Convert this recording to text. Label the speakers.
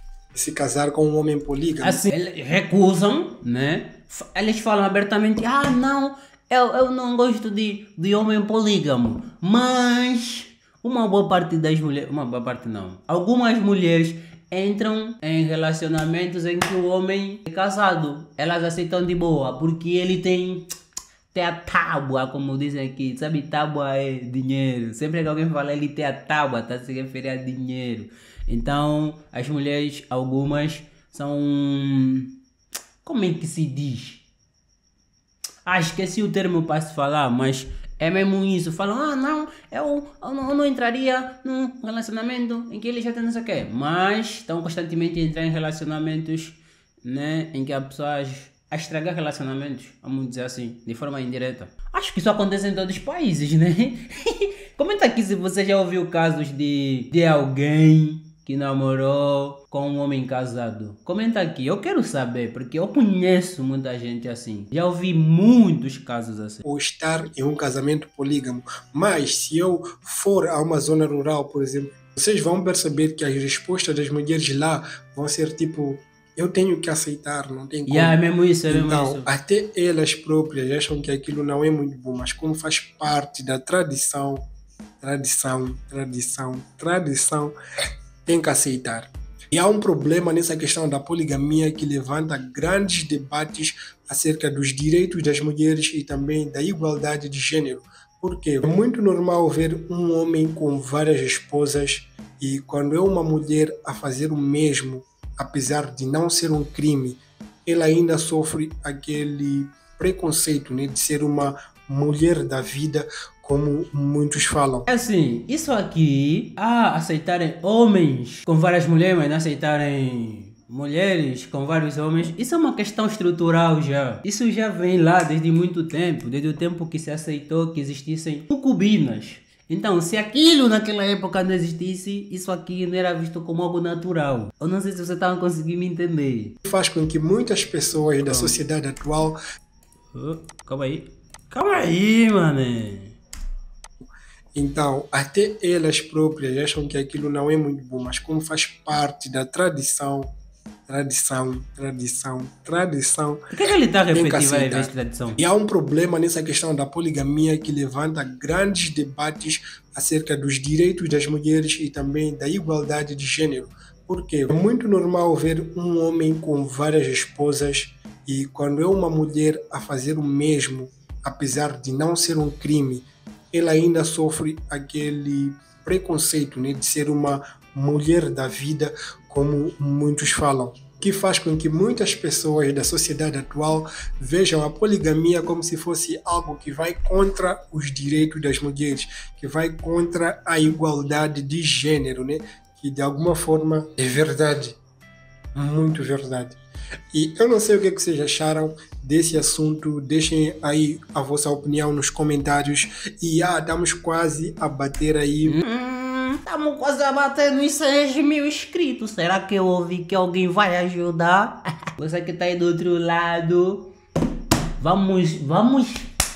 Speaker 1: se casar com um homem polígamo.
Speaker 2: Assim, eles recusam, né? Eles falam abertamente: ah, não, eu, eu não gosto de, de homem polígamo. Mas uma boa parte das mulheres, uma boa parte não, algumas mulheres entram em relacionamentos em que o homem é casado. Elas aceitam de boa, porque ele tem, tem a tábua, como dizem aqui. Sabe, tábua é dinheiro. Sempre que alguém fala ele tem a tábua, está se referindo a dinheiro. Então, as mulheres, algumas, são. Como é que se diz? Ah, esqueci o termo para se falar, mas é mesmo isso. Falam, ah, não, eu, eu, não, eu não entraria num relacionamento em que ele já tem não sei o quê. Mas estão constantemente a entrar em relacionamentos né, em que as pessoas a estragar relacionamentos, vamos dizer assim, de forma indireta. Acho que isso acontece em todos os países, né? Comenta aqui se você já ouviu casos de, de alguém que namorou com um homem casado? Comenta aqui, eu quero saber, porque eu conheço muita gente assim. Já ouvi muitos casos assim.
Speaker 1: Ou estar em um casamento polígamo. Mas se eu for a uma zona rural, por exemplo, vocês vão perceber que as respostas das mulheres lá vão ser tipo eu tenho que aceitar, não tem como.
Speaker 2: Yeah, é mesmo isso, é mesmo
Speaker 1: então,
Speaker 2: isso.
Speaker 1: até elas próprias acham que aquilo não é muito bom, mas como faz parte da tradição, tradição, tradição, tradição, tem que aceitar. E há um problema nessa questão da poligamia que levanta grandes debates acerca dos direitos das mulheres e também da igualdade de gênero. Porque é muito normal ver um homem com várias esposas e quando é uma mulher a fazer o mesmo, apesar de não ser um crime, ela ainda sofre aquele preconceito né, de ser uma mulher da vida como muitos falam.
Speaker 2: É assim, isso aqui, ah, aceitarem homens com várias mulheres, mas não aceitarem mulheres com vários homens, isso é uma questão estrutural já. Isso já vem lá desde muito tempo, desde o tempo que se aceitou que existissem concubinas. Então, se aquilo naquela época não existisse, isso aqui não era visto como algo natural. Eu não sei se você está conseguindo me entender.
Speaker 1: Faz com que muitas pessoas da sociedade atual.
Speaker 2: Oh, calma aí. Calma aí, mano.
Speaker 1: Então, até elas próprias acham que aquilo não é muito bom, mas como faz parte da tradição, tradição, tradição, tradição.
Speaker 2: Por que, é que ele está várias vezes tradição?
Speaker 1: E há um problema nessa questão da poligamia que levanta grandes debates acerca dos direitos das mulheres e também da igualdade de gênero. Porque é muito normal ver um homem com várias esposas e quando é uma mulher a fazer o mesmo, apesar de não ser um crime, ela ainda sofre aquele preconceito né, de ser uma mulher da vida, como muitos falam, que faz com que muitas pessoas da sociedade atual vejam a poligamia como se fosse algo que vai contra os direitos das mulheres, que vai contra a igualdade de gênero, né? que de alguma forma é verdade, muito verdade. E eu não sei o que, é que vocês acharam desse assunto. Deixem aí a vossa opinião nos comentários. E ah, estamos quase a bater aí.
Speaker 2: Estamos hum, quase a bater nos 6 mil inscritos. Será que eu ouvi que alguém vai ajudar? Você que está aí do outro lado. Vamos, vamos.